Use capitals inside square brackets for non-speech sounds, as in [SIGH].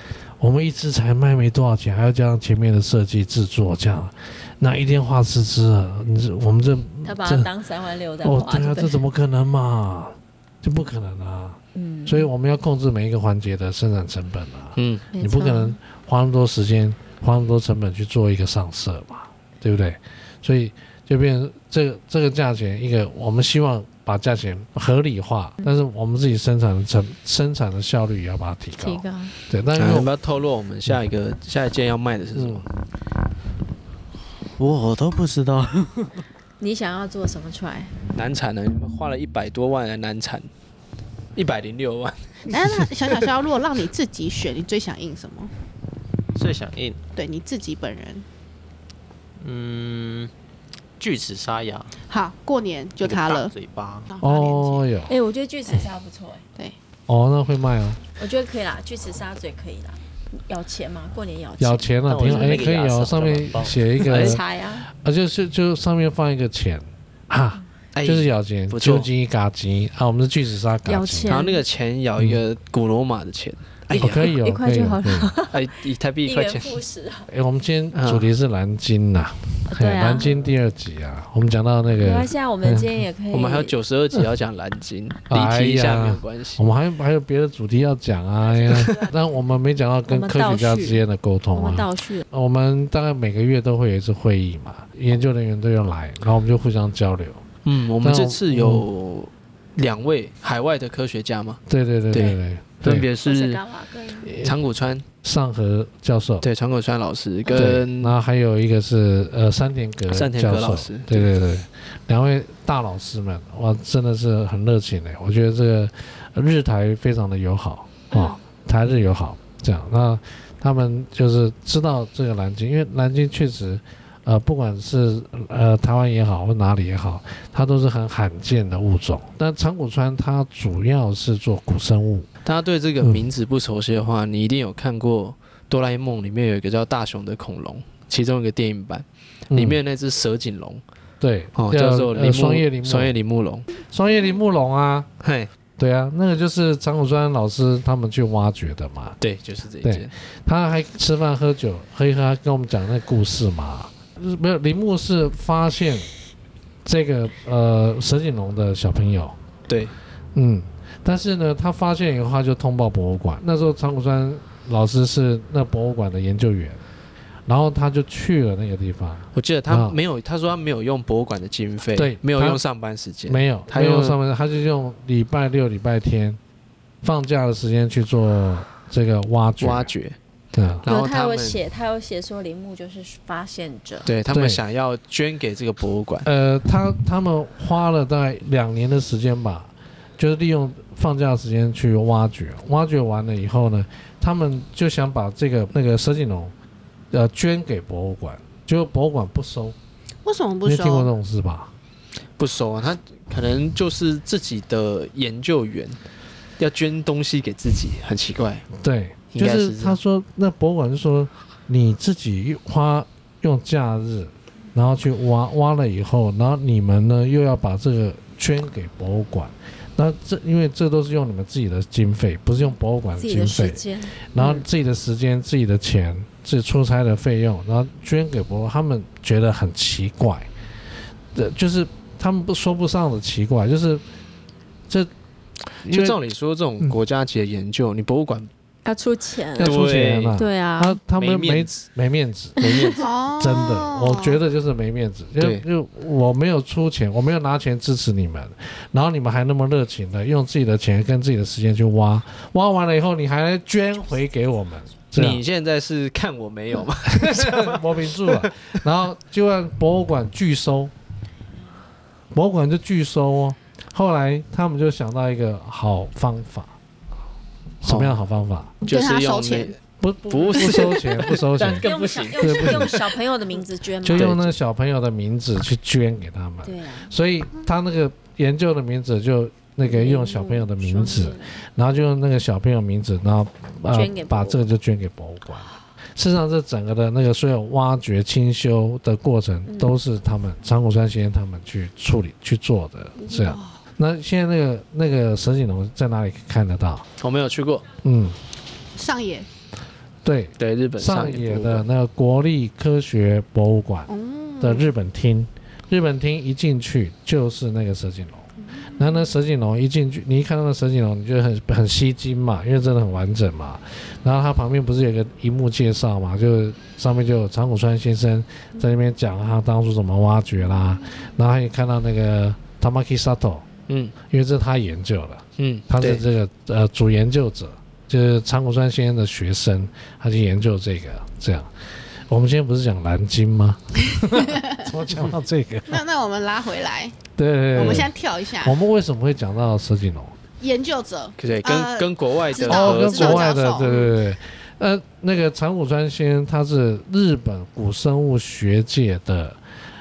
我们一只才卖没多少钱，还要加上前面的设计制作，这样那一天画四只啊，你这我们这他把这它当三万六在哦花，对嗯对啊，不这对？怎么可能嘛？这不可能啊！嗯，所以我们要控制每一个环节的生产成本啊。 [LAUGHS] 嗯，没你不可错能花那么多时间、花那么多成本去做一个上色嘛，对不对？所以就变成这个这个价钱，一个我们希望把价钱合理化，但是我们自己生产的成生产的效率也要把它提高。提高。对，但是哎要我不们要透露我们下一个下一件要卖的是什么？我都不知道。你想要做什么出来？难产呢？你们花了一百多万来难产，一百零六万。但是小小肖，如果让你自己选，你最想印什么？最想印，对你自己本人，嗯，锯齿鲨牙，好，过年就那个他大了。嘴 [LAUGHS] 巴，然后他连接哦哟哎、我觉得锯齿鲨不错哎、哦，那会卖哦，我觉得可以啦，锯齿鲨最可以啦。咬钱嘛，过年咬钱，咬钱了，挺但我觉好得哎，那个哎可以牙哦，齿上面好像写一个很差呀。啊，就是就上面放一个钱啊，哎就是咬钱，不错就金一嘎金啊，我们是巨齿鲨嘎咬金。钱然后那个钱咬一个古罗马的钱，哎哦，可以哦，一块可以就哦好了可以哦哎，以台币一块钱，十啊，哎，我们今天主题是蓝鲸呐，嘿 [LAUGHS] 对啊蓝鲸第二集啊，我们讲到那没关个，系啊，我们今天也可以。我们还有九十二集要讲蓝鲸，离哎题一下呀没有关系我。们还有还有别的主题要讲啊，哎 [LAUGHS] 呀但我们没讲到跟我们科倒学家叙之间的沟我通啊们。倒叙了，我们大概每个月都会有一次会议嘛，研究人员都要来，然后我们就互相交流。嗯，我们但这我嗯次有两位海外的科学家嘛，对对对对分对，别是对长谷川，上河教授，对长谷川老师对跟然后还有一个是呃山田格山田教格授老师对对对，两位大老师们，哇，真的是很热情的，我觉得这个呃日台非常的友好啊，台日友好这样。那他们就是知道这个南京，因为南京确实。呃，不管是呃台湾也好，或哪里也好，它都是很罕见的物种。但长谷川它主要是做古生物，大家对这嗯个名字不熟悉的话，你一定有看过《哆啦 A 梦》里面有一个叫大雄的恐龙，其中一个电影版嗯里面那只蛇颈龙对哦，叫叫做呃铃木双叶铃木双叶铃木龙，双叶铃木龙啊，嘿，对啊，那个就是长谷川老师他们去挖掘的嘛。对，就是这一对件。他还吃饭喝酒，喝一喝，还跟我们讲那个故事嘛。就是没有，铃木是发现这个呃蛇颈龙的小朋友，对，嗯，但是呢，他发现以后他就通报博物馆。那时候长谷川老师是那博物馆的研究员，然后他就去了那个地方，我记得他啊没有，他说他没有用博物馆的经费，对没有他用上班时间，没有，他没有用上面，他就用礼拜六、礼拜天放假的时间去做这个挖掘，挖掘，对啊，然后有他他有们写，他有写说铃木就是发现者，对他们对想要捐给这个博物馆，呃，他他们花了大概两年的时间吧，就是利用放假的时间去挖掘，挖掘完了以后呢，他们就想把这个那个蛇颈龙，呃，捐给博物馆，结果博物馆不收，为什么你不有听过这收？种事吧？不收啊，他可能就是自己的研究员要捐东西给自己，很奇怪。对，应就该是是这他样说那博物馆就说你自己花用假日，然后去挖挖了以后，然后你们呢又要把这个捐给博物馆。那这因为这都是用你们自己的经费，不是用博物馆的自己经的时费，间，然后嗯自己的时间、自己的钱、自己出差的费用，然后捐给博物，他们觉得很奇怪，这就是他们不说不上的奇怪，就是这因就为嗯照理说，这种国家级的研究，你博物馆要出钱，要出钱对了、对啊，他他们没面没子没面子，没面子，哦，真的，我觉得就是没面子，就对就我没有出钱，我没有拿钱支持你们，然后你们还那么热情的用自己的钱跟自己的时间去挖，挖完了以后你还来捐回给我们，这样你现在是看我没有吗？ [LAUGHS] 磨名著了，啊然后就让博物馆拒收，博物馆就拒收哦。后来他们就想到一个好方法，什么样的好方法？就对他是用收钱那不不不是收钱，不收钱 [LAUGHS] 但，更不用小行。对不用行用小朋友的名字捐嘛就，用那个小朋友的名字去捐给他们，对啊，所以他那个研究的名字就那个用小朋友的名哦字，然后就用那个小朋友名字，然后呃嗯捐给博物把这个就捐给博物馆。事实上，这整个的那个所有挖掘、清修的过程，嗯都是他们长谷川先生他们去处理、去做的。这嗯样，那现在那个那个蛇颈龙在哪里看得到？我没有去过，嗯，上野，对，对日本上野野博物馆的那个国立科学博物馆。嗯，的日本厅，日本厅一进去就是那个蛇颈龙。然后呢，蛇颈龙一进去，你一看到那蛇颈龙，你就很很吸睛嘛，因为真的很完整嘛。然后它旁边不是有一个荧幕介绍嘛，就是上面就有长谷川先生在那边讲他当初怎么挖掘啦。然后还有看到那个 Tamaki Sato，嗯因为这是他研究的，嗯，他是对这个呃主研究者，就是长谷川先生的学生，他去研究这个这样。我们今天不是讲蓝鲸 [LAUGHS] 吗？怎么讲到这个？那那我们拉回来，对对对，我们现在跳一下我们为什么会讲到蛇颈龙？研究者，对，跟呃跟国外的知道哦，合跟知道作国外教的授对对对，呃，那个长谷川先生他是日本古生物学界的